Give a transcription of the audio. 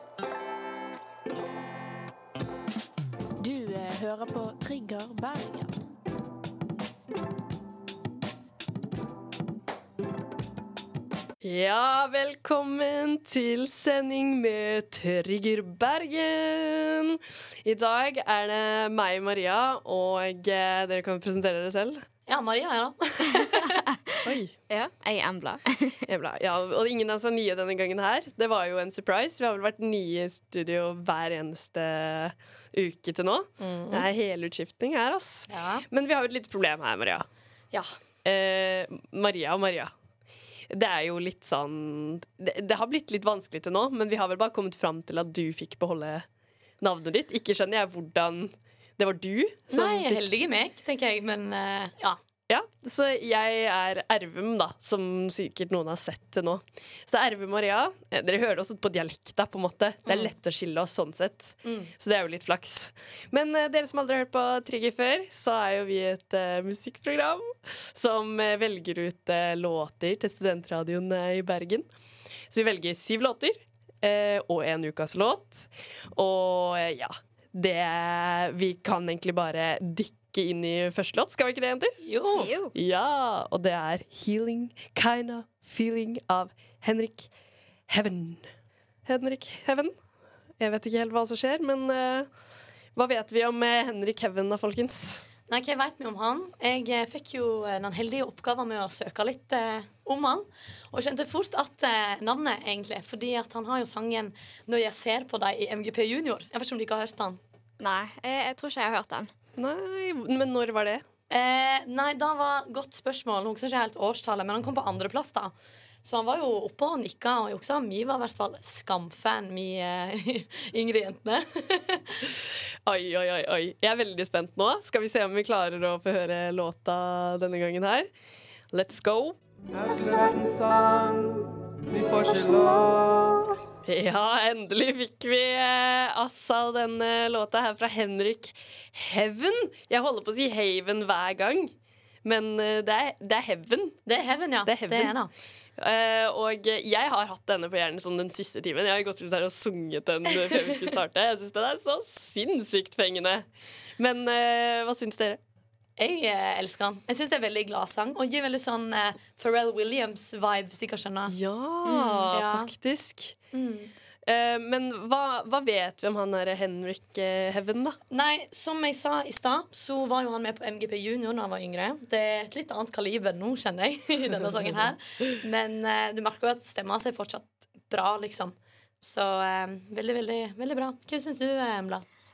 Ja, velkommen til sending med Trigger Bergen. I dag er det meg, Maria, og eh, dere kan presentere dere selv. Ja, Maria er da. Oi, Ja, jeg er Embla. Embla. Ja, og ingen er er nye denne gangen her. Det var jo en surprise. Vi har vel vært nye i studio hver eneste uke til nå. Det er helutskiftning her, ass. Ja. Men vi har jo et lite problem her, Maria. ja. Eh, Maria og Maria. Det er jo litt sånn det, det har blitt litt vanskelig til nå, men vi har vel bare kommet fram til at du fikk beholde navnet ditt. Ikke skjønner jeg hvordan det var du som Nei, fikk heldige meg, tenker jeg, men uh, ja. Ja, så jeg er Ervum, da, som sikkert noen har sett til nå. Så Ervum og Rea Dere hører også på dialekta, på en måte. Det er lett å skille oss sånn sett. Så det er jo litt flaks. Men uh, dere som aldri har hørt på Trigger før, så er jo vi et uh, musikkprogram som uh, velger ut eh, låter til studentradioen eh, i Bergen. Så vi velger syv låter eh, og en ukas låt. Og eh, ja, det Vi kan egentlig bare dykke inn i første låt. Skal vi ikke det, jenter? Jo. Jo. Ja, og det er 'Healing Kinda Feeling' av Henrik Heaven. Henrik Heaven. Jeg vet ikke helt hva som skjer, men uh, hva vet vi om uh, Henrik Heaven da, folkens? Nei, hva vet vi om han? Jeg eh, fikk jo den heldige oppgaven med å søke litt eh, om han. Og skjønte fort at eh, navnet, egentlig. Fordi at han har jo sangen 'Når jeg ser på deg' i MGP Junior. Jeg vet ikke om de ikke har hørt den. Nei, jeg, jeg tror ikke jeg har hørt den. Nei, men når var det? Eh, nei, da var godt spørsmål. Jeg husker ikke helt årstallet, men han kom på andreplass, da. Så han var jo oppe og nikka og juksa. Vi var i hvert fall skamfan, vi eh, yngre jentene. Oi, oi, oi, oi. Jeg er veldig spent nå. Skal vi se om vi klarer å få høre låta denne gangen her. Let's go. Her skulle vært en sang, vi får ikke lov. Ja, endelig fikk vi eh, og denne låta her fra Henrik Heaven. Jeg holder på å si Haven hver gang, men eh, det er, det er Heaven. Det er Heaven, ja. Det er Heaven. da. Uh, og jeg har hatt denne på hjernen sånn den siste timen. Jeg har gått rundt her og sunget den før vi skulle starte. Jeg syns den er så sinnssykt fengende. Men uh, hva syns dere? Jeg eh, elsker han. Jeg syns det er veldig glad sang. og gir veldig sånn eh, Pharrell Williams-vibe, hvis dere skjønner. Ja, ja. faktisk. Eh, men hva, hva vet vi om han der Henrik eh, Heaven, da? Nei, som jeg sa i stad, så var jo han med på MGP Junior da han var yngre. Det er et litt annet kaliber nå, kjenner jeg, i denne sangen her. Men eh, du merker jo at stemma hans er fortsatt bra, liksom. Så eh, veldig, veldig, veldig bra. Hva syns du, eh, Embla?